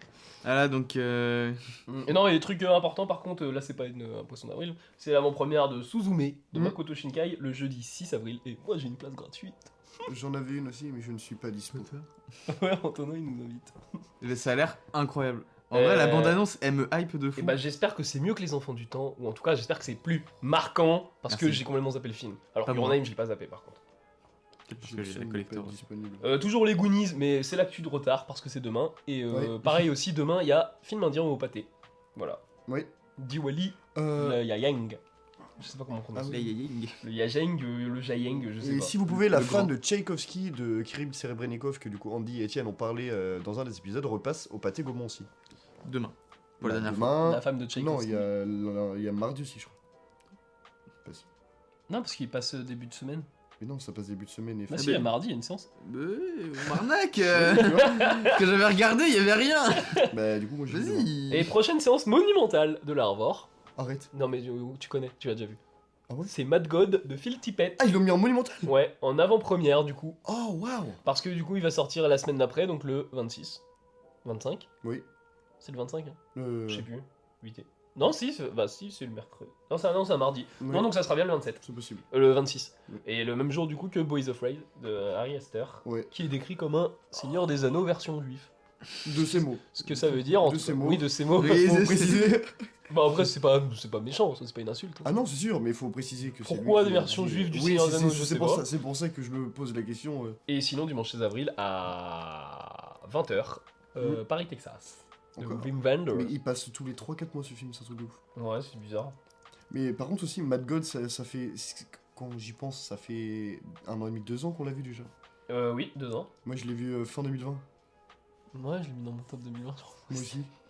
voilà, donc. euh, Et non, mais les trucs euh, importants, par contre, euh, là, c'est pas une, un poisson d'avril. C'est l'avant-première de Suzume de Mm. Makoto Shinkai le jeudi 6 avril. Et moi, j'ai une place gratuite. J'en avais une aussi, mais je ne suis pas dispo. ouais, Antonin, il nous invite. mais ça a l'air incroyable. En Euh, vrai, la bande-annonce, elle me hype de fou. Et bah j'espère que c'est mieux que les enfants du temps, ou en tout cas j'espère que c'est plus marquant, parce que Merci. j'ai complètement zappé le film. Alors Pas que moi. Your Name, je l'ai pas zappé par contre. Peut-être parce Je que j'ai la suis collector. pas disponible. Euh, toujours les Goonies, mais c'est l'actu de retard, parce que c'est demain. Et euh, Oui. pareil aussi, demain, il y a film indien au pâté. Voilà. Oui. Diwali, Euh, le Yayang. Je sais pas comment on Ah prononce. oui. Là, y a- y a- Le Yayang, euh, le Jayang, je sais Et pas. si vous pouvez, la Le grand. fan de Tchaïkovski de Kirill Serebrennikov, que du coup Andy et Etienne ont parlé euh, dans un des épisodes, repasse au pâté Gaumont aussi. Demain. Pour la Bah, dernière fois. demain- La femme de Non, Tchaïkovski. il y, a, la- il y a mardi aussi, je crois. Non, parce qu'il passe euh, début de semaine. Mais non, ça passe début de semaine et Bah fin. si, il y a mardi, il y a une séance. Euh, arnaque euh, Que j'avais regardé, il y avait rien bah, du coup, moi j'ai. Vas-y Et prochaine séance monumentale de l'Arvor. Arrête. Non mais euh, tu connais, tu l'as déjà vu. Ah ouais c'est Mad God de Phil Tippett. Ah, ils l'ont mis en monumental Ouais, en avant-première du coup. Oh, waouh Parce que du coup, il va sortir la semaine d'après, donc le 26. 25 Oui. C'est le 25 hein Euh, Je sais plus. 8 Non, si, c'est- bah, si c'est le mercredi. Non, c'est un, non, c'est un mardi. oui, Non, donc ça sera bien le 27. C'est possible. Euh, le 26. Oui. Et le même jour, du coup, que Boys of Raid de Harry Astor, Ouais. qui est décrit comme un Seigneur des Anneaux version juif. De ces mots. Ce que ça veut dire en De tout ses cas- mots. Oui, de ces mots. Oui. Faut c'est- préciser. Bah, après, c'est pas, c'est pas méchant, ça, c'est pas une insulte. hein. Ah non, c'est sûr, mais il faut préciser que c'est. Pourquoi lui qui des a versions dit, euh, juives du oui, Seigneur c'est- des Anneaux, c'est- je C'est sais pour, pas. ça- c'est pour ça que je me pose la question. euh, Et sinon, dimanche 16 avril à 20h, Paris-Texas. De Encore. Wim Wenders. Mais il passe tous les 3-4 mois ce film, c'est un truc de ouf. Ouais, c'est bizarre. Mais par contre aussi, Mad God, ça, ça fait. Quand j'y pense, ça fait un an et demi, deux ans qu'on l'a vu déjà. Euh, oui, deux ans. Moi je l'ai vu euh, fin 2020. Moi Ouais, je l'ai mis dans mon top 2020. je crois. aussi.